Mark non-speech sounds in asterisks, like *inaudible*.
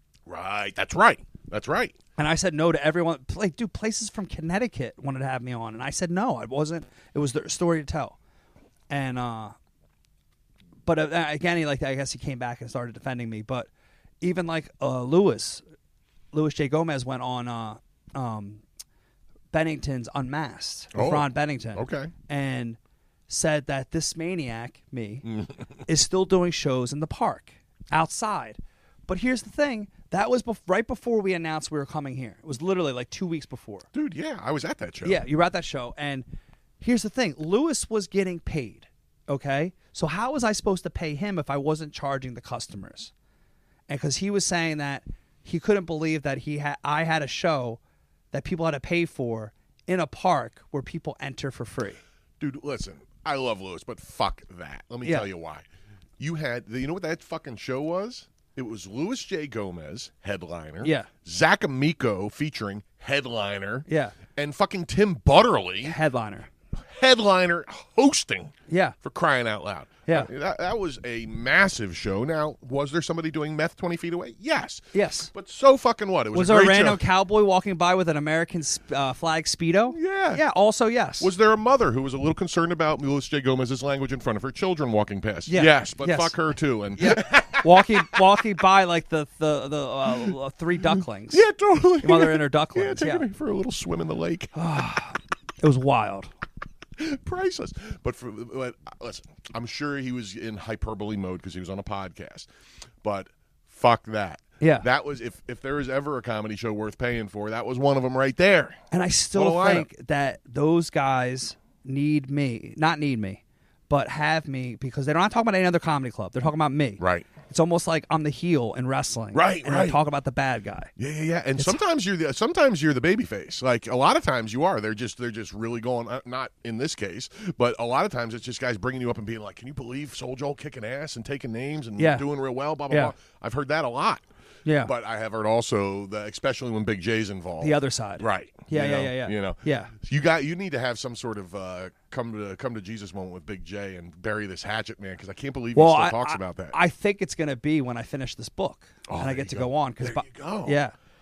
Right. That's right. That's right. and i said no to everyone like dude places from connecticut wanted to have me on and i said no i wasn't it was their story to tell and uh but uh, again he like i guess he came back and started defending me but even like uh lewis Luis J. Gomez went on uh, um, Bennington's Unmasked, with Oh, Ron Bennington. okay. And said that this maniac, me, is still doing shows in the park outside. But here's the thing that was bef- right before we announced we were coming here. It was literally like two weeks before. Dude, yeah, I was at that show. Yeah, you were at that show. And here's the thing Lewis was getting paid, okay? So how was I supposed to pay him if I wasn't charging the customers? And because he was saying that he couldn't believe that he had I had a show that people had to pay for in a park where people enter for free. Dude, listen, I love Lewis, but fuck that. Let me Yeah. tell you why. You had, you know what that fucking show was? It was Louis J. Gomez, headliner. Yeah. Zach Amico featuring headliner. Yeah. And fucking Tim Butterly, Headliner. headliner hosting. Yeah. For crying out loud. Yeah. Uh, That, that was a massive show. Now, was there somebody doing meth 20 feet away? Yes. Yes. But so fucking what? It was, Was a there a great random show. cowboy walking by with an American sp- uh, flag speedo? Yeah. Yeah. Also, yes. Was there a mother who was a little concerned about Louis J. Gomez's language in front of her children walking past? Yeah. Yes, but Yes. fuck her too. And *laughs* walking walking by like the the, the uh, three *laughs* ducklings. Yeah, totally. Your mother and her Yeah, ducklings. take Yeah, me for a little swim in the lake. *laughs* it was wild. Priceless. But for but, uh, listen, I'm sure he was in hyperbole mode because he was on a podcast. But fuck that. Yeah. that was if if there was ever a comedy show worth paying for, that was one of them right there. And I still What a lineup. think that those guys need me, not need me, but have me because they're not talking about any other comedy club. They're talking about me. Right. It's almost like I'm the heel in wrestling. Right, And I right. talk about the bad guy. Yeah, yeah, yeah. And sometimes you're the sometimes you're the baby face. Like a lot of times you are. They're just they're just really going. Uh, not in this case, but a lot of times it's just guys bringing you up and being like, "Can you believe Soul Joel kicking ass and taking names and Yeah. doing real well?" Blah blah Yeah. blah. I've heard that a lot. Yeah. But I have heard also that, especially when Big J's involved, The other side. Oh, right? Yeah, You yeah, know, yeah, yeah. You know, Yeah. You got you need to have some sort of uh, come to come to Jesus moment with Big J and bury this hatchet, man, because I can't believe Well, he still I, talks I- about that. Oh, I think it's going to be when I finish this book and I there get you to go. go, on. Cause There bu- you go. Yeah.